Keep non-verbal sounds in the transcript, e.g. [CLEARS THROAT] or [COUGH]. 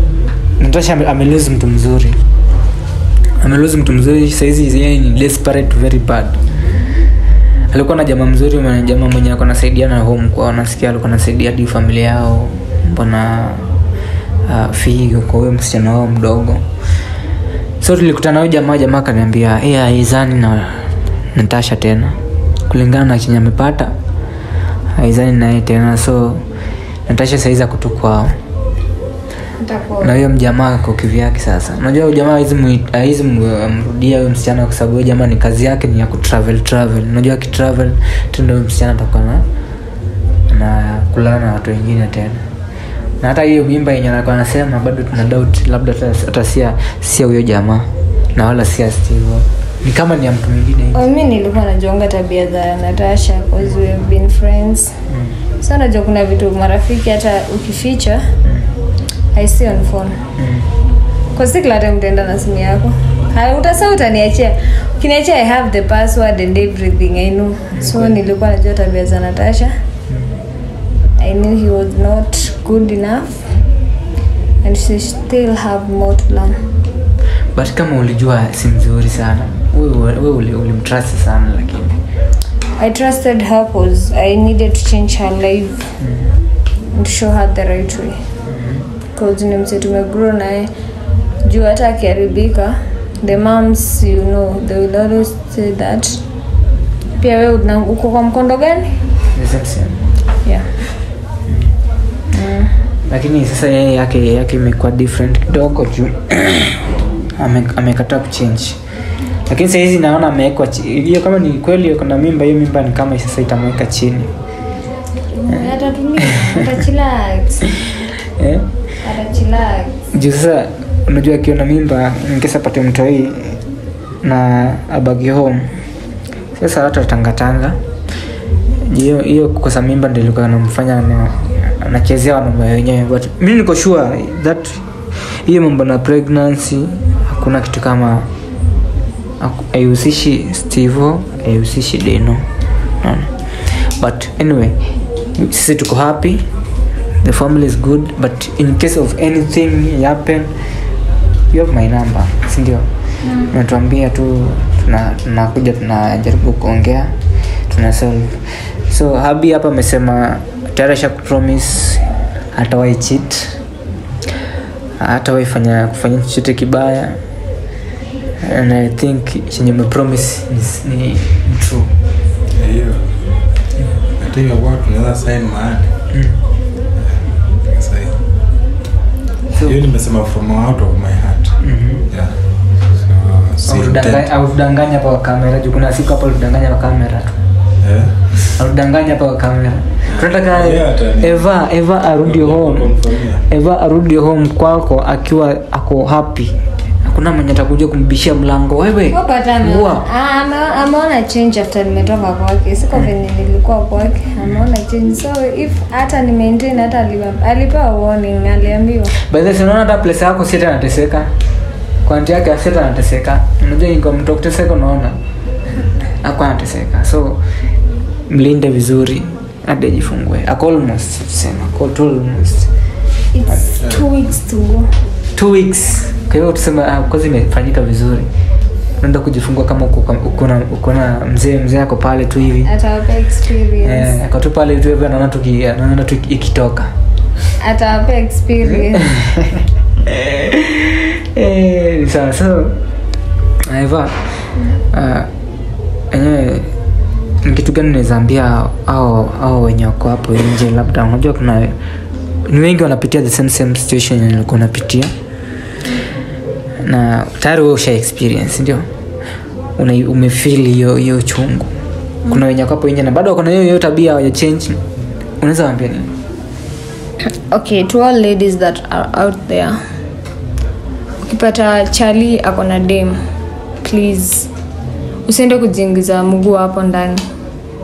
natasha ame- amelose mtu mzuri. Amelose mtu mzuri saizi yeye ni desperate very bad. Alikuwa na jamaa mzuri jamaa mwenye alikuwa anasaidiana home kwao nasikia alikuwa anasaidia hadi familia yao mbona uh, figo kwa huyo msichana wao mdogo. So tulikutana huyo jamaa jamaa akaniambia hey, aizani na natasha tena. Kulingana na chenye amepata aizani naye tena so natasha saizi kutu kwao. Na huyo mjamaa ako kivyake sasa. Unajua ujamaa jamaa haizi mrudia huyo msichana kwa sababu huyo jamaa ni kazi yake ni ya kutravel travel. Unajua akitravel tendo huyo msichana atakuwa na na kulala na watu wengine tena. Na hata hiyo mimba yenye anakuwa anasema bado tuna doubt labda hata- hata sia sia huyo jamaa. Na wala sia steve ni kama ni ya mtu mwingine Oh, mi nilikuwa najuanga tabia za natasha because we have been friends. Mm. so najua kuna vitu marafiki hata ukificha mm. i see on phone. Kwa sikila time utaenda na simu yako. Utasa utaniachia. Ukiniachia i have the password and everything i know. So nilikuwa najua tabia za natasha. Mm. i knew he was not good enough. And she still have more to learn. But kama ulijua si mzuri sana wewe wewe uli- ulimtrust sana lakini. I trusted her cause I needed to change her life and show her the right way. cause ni mse tumegrow naye. Juu hata akiharibika the moms you know they will always say that pia we uko kwa mkondo gani? Yeah. lakini sasa yeye yake yake imekuwa different kidogo juu. [CLEARS THROAT] Ame- amekataa kuchange lakini sahizi naona amewekwa hiyo kama ni kweli yuko na mimba hiyo mimba ni kama sasa itamweka chini. Eh? atachillax [LAUGHS] juu sasa unajua akiona mimba nkesa pate mtoi na abagi home sasa hata watangatanga hiyo kukosa mimba ndio ilikuwa anamfanya ana- anachezea wanaume wenyewe but mi niko sure that hiyo mambo na pregnancy hakuna kitu kama haihusishi stivo haihusishi deno. Unaona? but anyway sisi tuko happy. The family is good but in case of anything happen you have my number sindio natuambia tu tunakuja tunajaribu kuongea tuna solve. So habi hapa amesema tayari asha hata wai cheat hatawai fanya kufanya chochote kibaya and i think chenye mepromise ni, ni, true. Hiyo. Hata hiyo kwa tunaweza sign mahali. So- hiyo nimesema from out of my heart. Yeah. so, si Autudanganya- intent. kwa kamera juu. Kuna siku hapa ulidanganya kwa kamera tu. Eh? autudanganya hapa kwa kamera. Tunataka Yeah, eva eva arudi home. eva arudi home kwako akiwa ako happy hakuna mwenye atakuja kumbishia mlango wewe. Ua. ameona change after nimetoka kwake. Siko venye nilikuwa kwake. Ameona change. So if hata ni maintain hata alipewa warning aliambiwa. By sinaona hata place yako sita anateseka? Kwanti yake sita anateseka. Unajua ingo mtu kuteseka unaona. [LAUGHS] Ako anateseka. So mlinde vizuri hadi ajifungue almost sema almost. It's two weeks to go two weeks. Kwa hiyo tuseme uh, kazi imefanyika vizuri. Unaenda kujifungua kama uko kam- na uko na mzee mzee ako pale tu hivi. Eh, ako tu pale tu hivi anaona anaona tu ikitoka. Atawapa experience. [LAUGHS] Eh, sawa. So aiva enyewe ni kitu gani naweza ambia au au wenye wako hapo nje labda? Unajua kuna ni wengi wanapitia the same same situation yenye nilikuwa napitia na tayari wewe usha experience ndio? Umefeel hiyo hiyo uchungu kuna wenye kwapo nje na bado wako na hiyo hiyo tabia ya change. Unaweza waambia nini? Okay to all ladies that are out there. Ukipata chali ako na dem please. Usiende kujiingiza mguu hapo ndani.